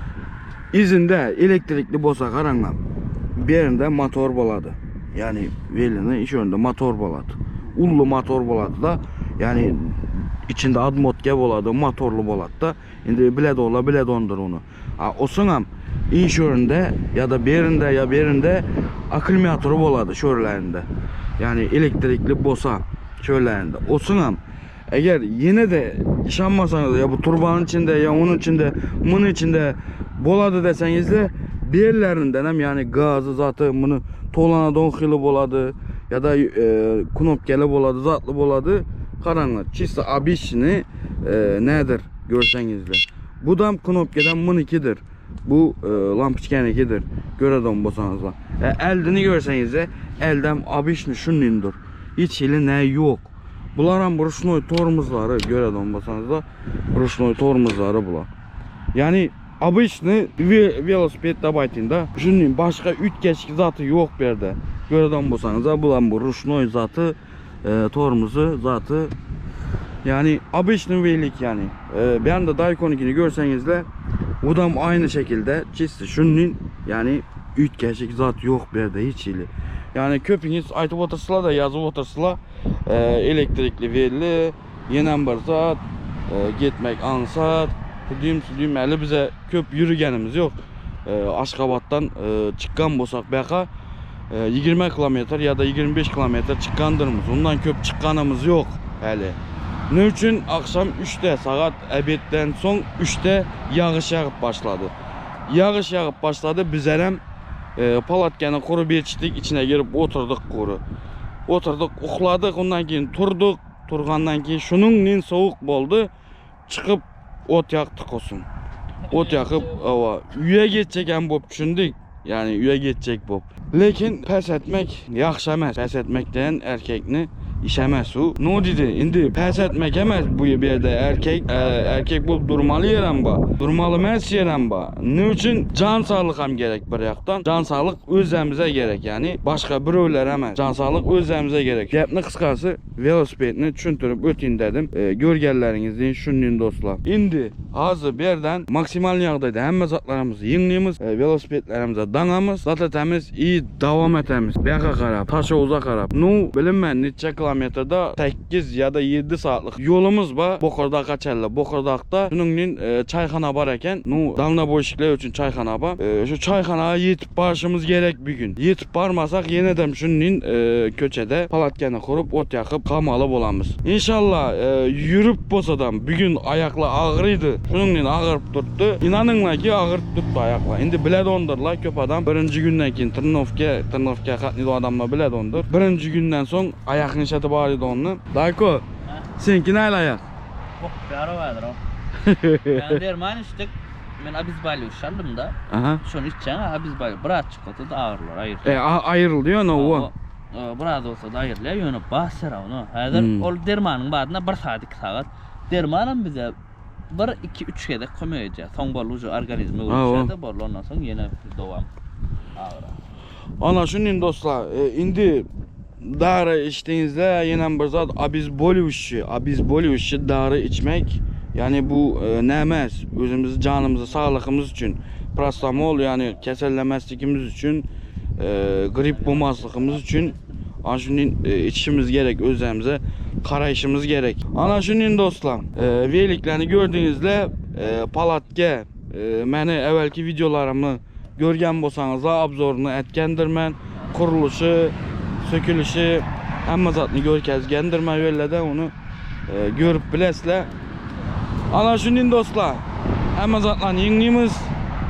İzinde elektrikli bosa karanla. Bir yerinde motor boladı. Yani velini iş önünde motor boladı. Ullu motor boladı da yani içinde ad modge boladı, motorlu boladı da. Şimdi bile dola bile dondur onu. Ha, osunam iş önünde ya da bir yerinde ya bir yerinde akümülatörü boladı şöyle Yani elektrikli bosa şöylerinde. Osunam eğer yine de işanmasanız ya bu turbanın içinde ya onun içinde bunun içinde boladı deseniz de bir yerlerinden hem yani gazı zatı bunu tolana donxili boladı ya da e, knopkeli boladı zatlı boladı Karanlık. Çista abişini e, nedir görsengizde. Bu da knopkadan mın ikidir. Bu e, lampiçken ikidir. Göredim bosanızla. E, eldini görsenizde eldem abişini şunnindir. Hiç ili ne yok. Bunların bruşnoy tormuzları göredim bosanızla. Bruşnoy tormuzları bular. Yani обычный велосипед давайтын да жүннен башка үткечки заты жок берди көрөдөн болсоңуз да булан бул ручной заты ee, e, tormuzu zatı yani abişnin veylik yani. E, bir anda Daikon'unkini görseniz de bu da aynı şekilde çizdi. Şunun yani üç gerçek zat yok bir yerde hiç ili. Yani köpünüz aytı otasıla da yazı otasıla e, elektrikli verili yenen bir zat e, gitmek ansat Düğüm südüğüm әлі bize köp yürügenimiz yok. E, Aşkabat'tan e, çıkan bosak beka e, 20 kilometre ya da 25 kilometre çıkkandırmız. Ondan köp çıkkanımız yok hali. Ne için akşam 3'te saat ebetten son 3'te yağış yağıp başladı. Yağış yağıp başladı bizlerem e, palatkanı kuru beçtik içine girip oturduk kuru. Oturduk uxladık ondan keyin turduk. Turgandan keyin şunun nin soğuk boldu. Çıkıp ot yaktık olsun. Ot yakıp ava üye geçecek hem bop düşündük. Yani üye geçecek bop. Lekin pes etmek yaxşı emas. Pes etmekten erkekni işemez o. Ne dedi? Indi pes etmek emez bu yerde erkek e, erkek bu durmalı yeren ba. Durmalı emas yeren ba. Ne için? Can sağlık hem gerek bir yaktan. Can sağlık özümüze gerek yani. Başka bireyler emez. Can sağlık özümüze gerek. Gapni kıskası velosipedini tushuntirib o'ting dedim. E, Görgenlerinizden şunun dostlar. Indi hazır bir yerden maksimal yağdaydı. Hamma zatlarımızı yığınlayımız. E, velosipedlerimize danamız. Zatlatamiz iyi devam etemiz. Bu yoqqa qarab, taşa uza qarab. Nu bilinmən neçə kilometrdə 8 ya da 7 saatlıq yolumuz var. Boqordaq qaçarlar. Boqordaqda şunun e, çayxana var ekan. Nu dalna boşluqlar üçün çayxana var. E, şu çayxanaya yetib barışımız gerek bir gün. Yetib barmasaq yenə də şunun e, köçədə palatkanı qurub ot yaxıb qamalı bolamız. İnşallah e, yürüb bolsadan bugün ayaqla ağır idi. Şunun ağırıp tuttu. İnanınlar ki ağır tuttu ayaqla. İndi bile dondurlar köp adam. Birinci gündən keyin Tırnovka qatnıydı o adamlar bile dondur. Birinci gündən son ayaqını var idi onu. Dayko, seninki neyle ayak? Oh, bir vardır o. ben derman içtik. Ben abizbali uşandım da. Aha. Şunu içeceğim abizbali. Bırak çikolata da ağırlar ayır. E, a- ayrıldı ya ne o? Burada olsa da ayırlar. Yönü basır onu. Hazır Hmm. ol dermanın badına bir saat iki saat. Dermanın bize bir iki üç kere koymayacak. Son bol ucu organizmi oluşadı. Bol ondan sonra yine devam. Ağır. Ana şunun dostlar, e, indi darı içtiğinizde yine bir zat abiz bolivuşu, abiz bolivuşu darı içmek yani bu e, nemez özümüzü canımızı sağlığımız için prostamol yani kesellemezlikimiz için e, grip bulmazlığımız için ana şunun e, içişimiz gerek özümüze karayışımız gerek. Ana şunun dostlar e, veliklerini gördüğünüzde e, palatke e, görgən bolsanız da obzorunu etkəndir mən. Quruluşu, sökülüşü, həmmə zatını görkəzgəndir mən belə də onu e, görüb biləsizlər. Ana şunun dostlar, həmmə zatlarını yığınıyımız,